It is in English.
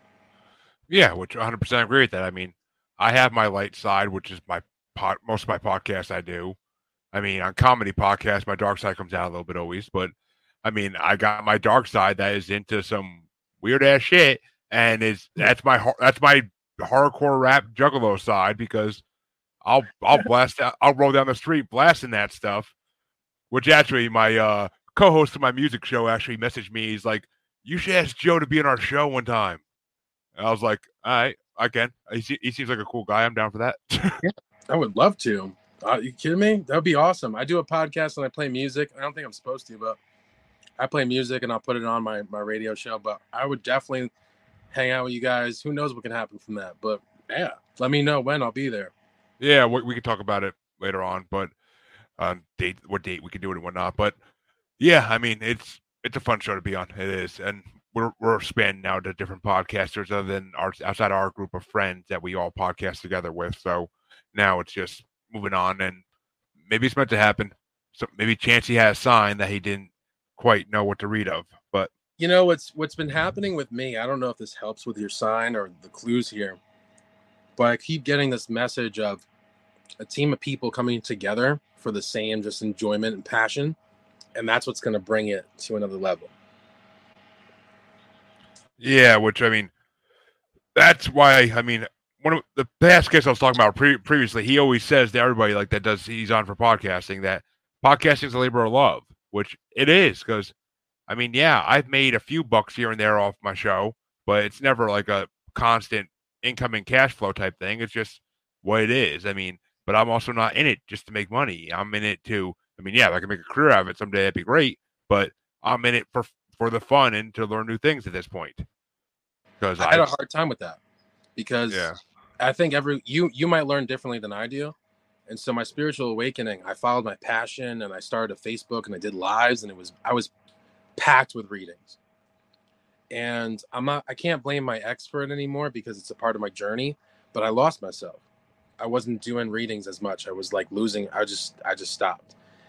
Yeah, which 100 percent agree with that. I mean, I have my light side, which is my pot. Most of my podcasts I do. I mean, on comedy podcasts, my dark side comes out a little bit always, but I mean, I got my dark side that is into some weird ass shit, and is that's my that's my hardcore rap juggalo side because I'll I'll blast out, I'll roll down the street blasting that stuff. Which actually my uh, co-host of my music show actually messaged me. He's like, "You should ask Joe to be in our show one time." And I was like, "All right, I can." He, he seems like a cool guy. I'm down for that. yeah, I would love to. Are you kidding me? That would be awesome. I do a podcast and I play music. I don't think I'm supposed to, but I play music and I'll put it on my my radio show. But I would definitely hang out with you guys. Who knows what can happen from that? But yeah, let me know when I'll be there. Yeah, we, we can talk about it later on, but uh, date what date we can do it and whatnot. But yeah, I mean it's it's a fun show to be on. It is, and we're we're expanding now to different podcasters other than our outside our group of friends that we all podcast together with. So now it's just moving on, and maybe it's meant to happen. So maybe Chancey has a sign that he didn't quite know what to read of, but you know what's what's been happening with me. I don't know if this helps with your sign or the clues here, but I keep getting this message of a team of people coming together for the same just enjoyment and passion, and that's what's going to bring it to another level. Yeah, which I mean, that's why I mean, one of the past guests I was talking about pre- previously, he always says to everybody like that does he's on for podcasting that podcasting is a labor of love, which it is because I mean, yeah, I've made a few bucks here and there off my show, but it's never like a constant incoming cash flow type thing. It's just what it is. I mean, but I'm also not in it just to make money. I'm in it to I mean, yeah, if I can make a career out of it someday, that'd be great. But I'm in it for for the fun and to learn new things at this point. Because I, I had a hard time with that because yeah. I think every you you might learn differently than I do. And so my spiritual awakening, I followed my passion and I started a Facebook and I did lives and it was I was packed with readings. And I'm not I can't blame my ex for it anymore because it's a part of my journey, but I lost myself. I wasn't doing readings as much. I was like losing I just I just stopped.